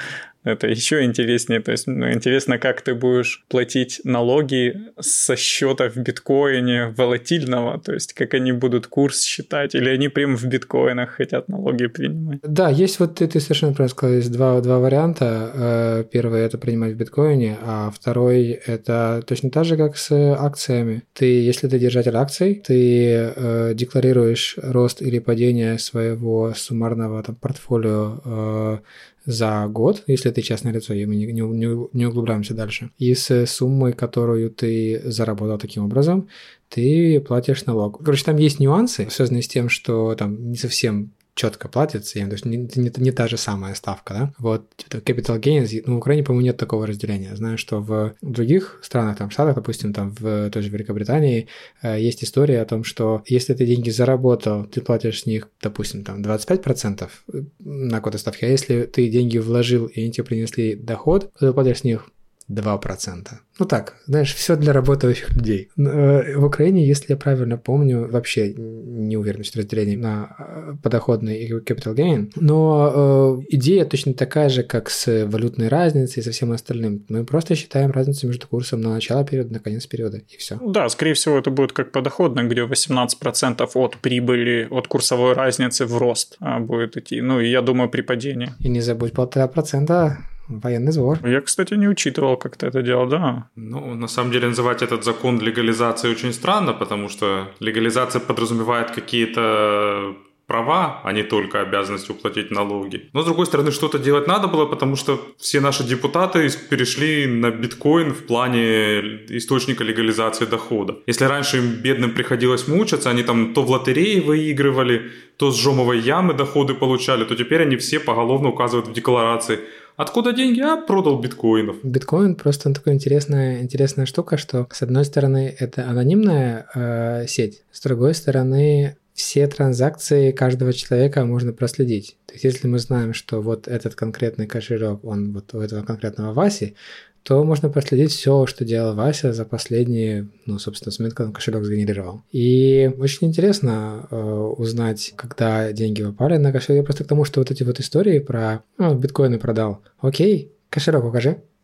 Это еще интереснее. То есть, ну, интересно, как ты будешь платить налоги со счета в биткоине волатильного, то есть, как они будут курс считать, или они прям в биткоинах хотят налоги принимать. Да, есть вот ты, ты совершенно правильно сказал, есть два, два варианта. Э, первый это принимать в биткоине, а второй это точно так же, как с акциями. Ты, если ты держатель акций, ты э, декларируешь рост или падение своего суммарного там, портфолио э, за год, если ты частное лицо, и мы не, не, не углубляемся дальше, и с суммой, которую ты заработал таким образом, ты платишь налог. Короче, там есть нюансы, связанные с тем, что там не совсем четко платится, то есть не, не, не та же самая ставка, да. Вот, capital gains, ну, в Украине, по-моему, нет такого разделения. Знаю, что в других странах, там, штатах, допустим, там, в той же Великобритании, э, есть история о том, что если ты деньги заработал, ты платишь с них, допустим, там, 25% на какой-то ставке, а если ты деньги вложил, и они тебе принесли доход, то ты платишь с них 2%. Ну так, знаешь, все для работающих людей. Э, в Украине, если я правильно помню, вообще не уверен в разделении на э, подоходный и capital gain, но э, идея точно такая же, как с валютной разницей и со всем остальным. Мы просто считаем разницу между курсом на начало периода, на конец периода, и все. Да, скорее всего, это будет как подоходный, где 18% от прибыли, от курсовой разницы в рост а, будет идти. Ну, и я думаю, при падении. И не забудь полтора процента военный сбор. Я, кстати, не учитывал, как ты это делал, да. Ну, на самом деле, называть этот закон легализацией очень странно, потому что легализация подразумевает какие-то права, а не только обязанность уплатить налоги. Но, с другой стороны, что-то делать надо было, потому что все наши депутаты перешли на биткоин в плане источника легализации дохода. Если раньше им, бедным, приходилось мучаться, они там то в лотерее выигрывали, то с жомовой ямы доходы получали, то теперь они все поголовно указывают в декларации Откуда деньги? А, продал биткоинов. Биткоин просто такая интересная, интересная штука, что с одной стороны это анонимная э, сеть, с другой стороны все транзакции каждого человека можно проследить. То есть если мы знаем, что вот этот конкретный кошелек, он вот у этого конкретного Васи, то можно проследить все, что делал Вася за последние, ну, собственно, с момента, когда он кошелек сгенерировал. И очень интересно э, узнать, когда деньги попали на кошелек. Я просто к тому, что вот эти вот истории про ну, биткоины продал. Окей, кошелек укажи.